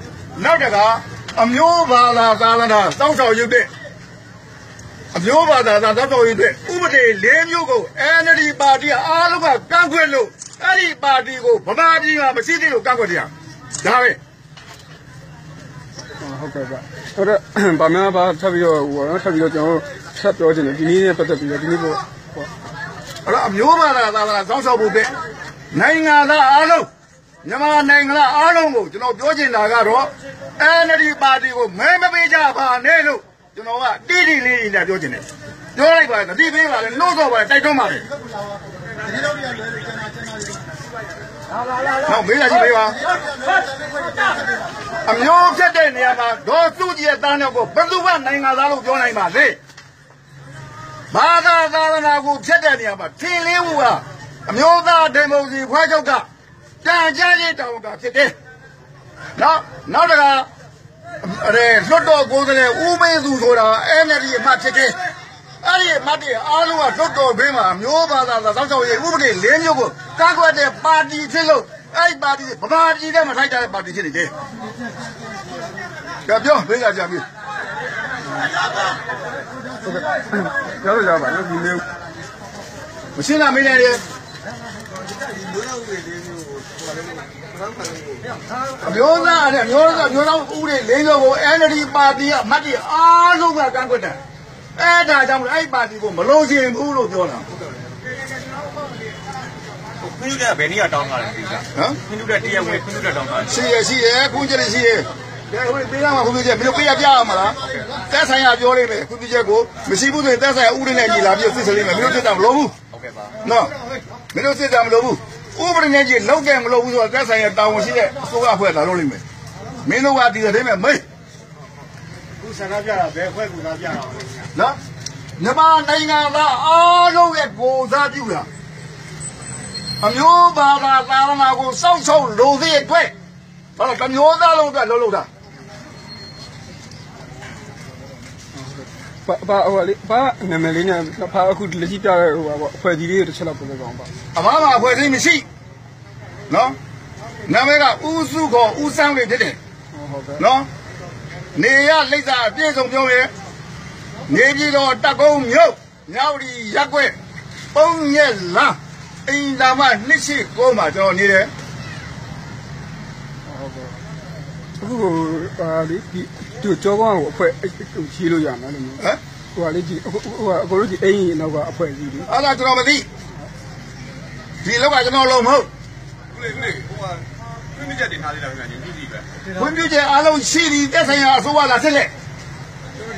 နောက်တကအမျိုးဘာသာသာသနာစောင့်ရှောက်ရုပ်တဲ့အမျိုးဘာသာသာစောင့်ရှောက်ရုပ်တဲ့ဥပဒေ၄မျိုးကို NLD ပါတီအားလုံးကကန့်ကွက်လို့အဲ့ဒီပါတီကိုဗမာပြည်ကမရှိသေးလို့ကန့်ကွက်တရားဒါပဲဟုတ်ကဲ့ပါအဲ့တော့ဗာများဘာထပ်ပြီးတော့ဟိုနော်ထပ်ပြီးတော့ကျွန်တော်ဆက်ပြောချင်တယ်ဒီနေ့နဲ့ပတ်သက်ပြီးတော့ဒီနေ့ပေါ့ဟောအဲ့တော့အမျိုးဘာသာသာသနာစောင့်ရှောက်ဖို့တဲ့နိုင်ငံသားအားလုံး မြန်မာနိုင်ငံသားအားလုံးကိုကျွန်တော်ပြောချင်တာကတော့ NLD ပါတီကိုမဲမပေးကြပါနဲ့လို့ကျွန်တော်ကတိတိလေးလေးနဲ့ပြောချင်တယ်ပြောလိုက်ပါတတိပေးပါလေနှုတ်တော့ပါတိုက်တွန်းပါလေဟုတ်မေးရရှိပေးပါအမျိုးဖြစ်တဲ့နေရာမှာဒေါ်စုကြည်ရဲ့တားနောက်ကိုဘယ်သူကနိုင်ငံသားလို့ပြောနိုင်ပါလဲဘာသာသာသနာကိုဖြစ်တဲ့နေရာမှာထင်လင်းမှုကအမျိုးသားဒီမိုကရေစီဖွဲ့ချုပ်က တန်ကြရေးတောင်းတာဖြစ်တယ်နောက်နောက်တကအဲလွတ်တော်ကိုယ်စားလှယ်ဦးမေသူဆိုတာ NLD အမှတ်ဖြစ်တယ်အဲ့ဒီအမှတ်တွေအားလုံးကလွတ်တော်ဘေးမှာမျိုးဘာသာသာစောင့်ရှောက်ရေးဥပဒေ၄မျိုးကိုကန့်ကွက်တဲ့ပါတီဖြစ်လို့အဲ့ဒီပါတီဗမာပြည်ထဲမှာထိုက်တဲ့ပါတီဖြစ်နေတယ်ကြပြောဘေးကကြပြီရတော့ရပါနော်ဒီနေ့မရှင်းတာမင်းလည်း အမျိုးသားနဲ့အမျိုးသားမျိုးသားဥပဒေ၄မျိုးကို NLD ပါတီကအမှတ်တွေအားလုံးကကန့်ကွက်တယ်အဲ့ဒါကြောင့်အဲ့ဒီပါတီကိုမလို့ချင်ဘူးလို့ပြောတာခွင့်ပြုတဲ့ဘယ်နည်းကတောင်းထားလဲဒီကဟမ်ခွင့်ပြုတဲ့တရားဝင်ခွင့်ပြုတဲ့တောင်းထားတယ်ရှိရရှိရခုကျတယ်ရှိရကဲဟိုပေးရမှာခုပြချက်မင်းတို့ပေးရပြရမှာလားတက်ဆိုင်ရပြောလိမ့်မယ်ခုပြချက်ကိုမရှိဘူးဆိုရင်တက်ဆိုင်ရဥပဒေနဲ့ညီလာပြီးစစ်စလိမ့်မယ်မင်းတို့စစ်တာမလို့ဘူးဟုတ်ကဲ့ပါနော် မင်းတို့စစ်တာမလို့ဘူးဥပဒေနဲ့ကြီးလောက်ကဲမလို့ဘူးဆိုတော့တက်ဆိုင်ရတာဝန်ရှိတဲ့အစိုးရအဖွဲ့လာလို့လိမ့်မယ်မင်းတို့ကဒီတဲ့မဲ့မေးခုဆန္ဒပြတာဘယ်ခွဲကူတာပြတာလဲနော်မြန်မာနိုင်ငံသားအားလုံးရဲ့ကိုယ်စားပြုတာအမျိုးဘာသာသာသနာကိုစောင့်ရှောက်လိုသေးတဲ့အတွက်ဘာလို့ကမျိုးသားလုံးအတွက်လှုပ်လှုပ်တာ ဘာဘာဟိုလေဘာနာမည်လေးနဲ့ဘာအခုလက်ရှိပြတဲ့ဟိုပါပေါ့အဖွဲ့ကြီးလေးတစ်ချက်လောက်ပြောပြပါအောင်ပါအမားမှာအဖွဲ့အစည်းမရှိနော်နာမည်ကဦးစုခေါ်ဦးစန်းလေးဖြစ်တယ်ဟုတ်ကဲ့နော်နေရလိမ့်စာအပြည့်စုံပြောရင်နေပြည်တော်တက်ကုန်းမြို့မြောက်ဒီရက်ွက်ပုံရက်လမ်းအိမ်သာမနှစ်ရှိကိုမှာကျွန်တော်နေတယ်ဟုတ်ကဲ့ အခုဟိုဟာလေဒီသူကြောကောင်းကိုအဖွဲ့ဟိုချီးလို့ရမှာလို့မျိုးဟမ်ဟိုဟာလေဒီဟိုဟာအကိုတို့ဒီအိမ်နောက်ကအဖွဲ့ကြီးလေအဲ့ဒါကျွန်တော်မသိဒီလောက်ကကျွန်တော်လုံးမဟုတ်ခုလေခုလေဟိုကခွင့်ပြုချက်တင်ထားသေးတာခင်ဗျာညီကြီးပဲခွင့်ပြုချက်အားလုံးရှိသည်တက်ဆိုင်ရာအစိုးရလာဆက်လက်